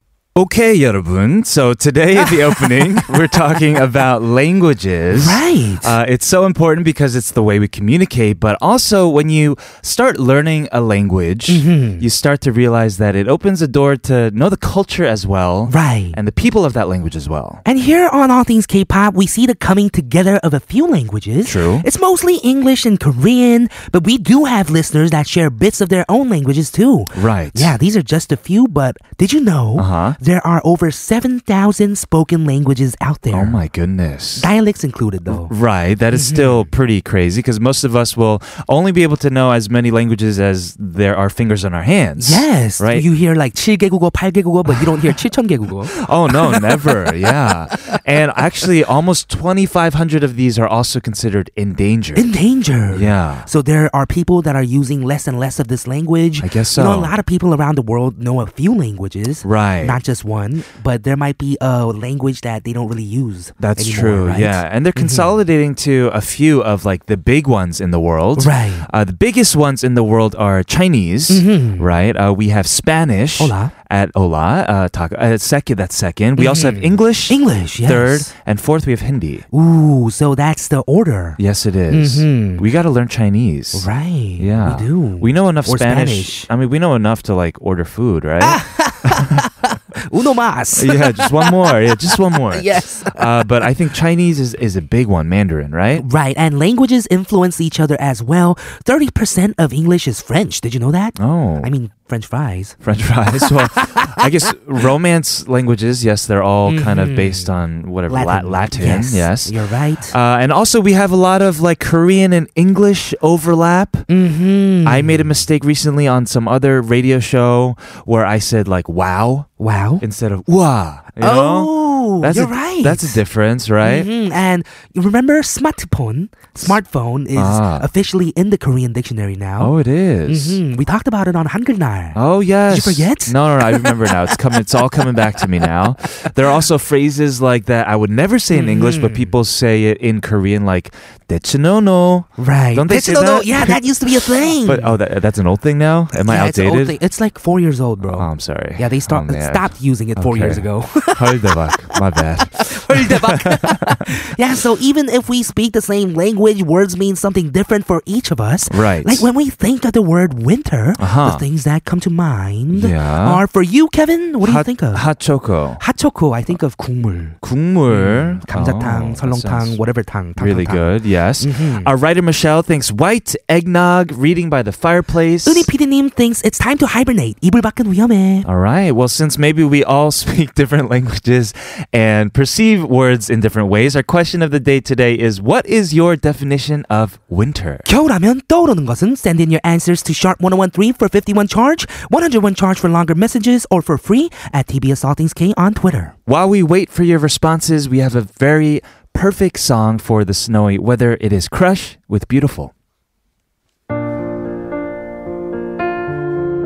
Okay, 여러분. So, today in the opening, we're talking about languages. Right. Uh, it's so important because it's the way we communicate, but also when you start learning a language, Mm-hmm. you start to realize that it opens a door to know the culture as well, right. and the people of that language as well. And here on All Things K-pop, we see the coming together of a few languages. True. It's mostly English and Korean, but we do have listeners that share bits of their own languages too. Right. Yeah, these are just a few, but did you know Uh-huh. there are over 7,000 spoken languages out there? Oh my goodness. Dialects included though. Right, that is still Mm-hmm. pretty crazy because most of us will only be able to know as many languages as there are fingers on our hands. Yes. Right. You hear like 7개국어, 8개국어, but you don't hear 7,000개국어. oh no, never. Yeah. And actually, almost 2,500 of these are also considered endangered. Endangered. yeah. So there are people that are using less and less of this language. I guess You know, so. a lot of people around the world know a few languages. Right. Not just one, but there might be a language that they don't really use. That's anymore, true. right? Mm-hmm. Yeah. And they're consolidating to a few of like the big ones in the world. Right. Uh, the biggest ones in the world are Chinese, right? Uh, we have Spanish Mm-hmm. Hola. at Ola, uh, taco, uh, second, that's 2nd We also have English, English, Mm-hmm. yes. third, and fourth, we have Hindi. Ooh, so that's the order. Yes, it is. We got to learn Chinese. Mm-hmm. Right. Yeah. We do. We know enough Or Ah. Spanish. I mean, we know enough to like order food, right? Uno mas. yeah, just one more. Yeah, just one more. Yes. Uh, but I think Chinese is, is a big one, Mandarin, right? Right, and languages influence each other as well. 30% of English is French. Did you know that? Oh. I mean, French fries. French fries. Well, I guess Romance languages, yes, they're all kind of based on whatever Mm-hmm. Latin. Latin yes. You're right. Uh, and also, we have a lot of like Korean and English overlap. Mm-hmm. I made a mistake recently on some other radio show where I said like "wow" wow. instead of "wah." You know? Oh, that's you're a, right. That's a difference, right? Mhm, And you remember smartphone? Smartphone is Ah. officially in the Korean dictionary now. Oh, it is. Mhm, We talked about it on Hangul jar. Oh yes. Did you forget? No, no, no. I remember now. It's coming. It's all coming back to me now. There are also phrases like that I would never say in English, but Mm-hmm. people say it in Korean, like "대치노노." Right. Don't they Did say you know- that? Yeah, that used to be a thing. But oh, that, that's an old thing now. Am I yeah, It's, an old outdated? thing. It's like four years old, bro. Oh, I'm sorry. yeah, they oh, start, man. stopped using it four Okay. years ago. 헐대박. My bad. yeah, so even if we speak the same language, words mean something different for each of us. Right. Like when we think of the word winter, Uh-huh. the things that come to mind Yeah. are for you, Kevin. What do you think of? Hot choco. 하초코, I think of 국물. 국물. Oh, 감자탕, that sounds 설렁탕, whatever 탕. 탕, Really 탕, Mm-hmm. 탕. good, yes. Our writer Michelle thinks white eggnog, reading by the fireplace. 은희 PD님 thinks it's time to hibernate. 이불 밖은 위험해. All right. Well, since maybe we all speak different languages and perceive words in different ways, our question of the day today is what is your definition of winter? 겨울하면 떠오르는 것은 send in your answers to sharp 1013 for 51 charge, 101 charge for longer messages or for free at TBS All Things K on Twitter. While we wait for your responses, we have a very perfect song for the snowy weather. It is Crush with Beautiful.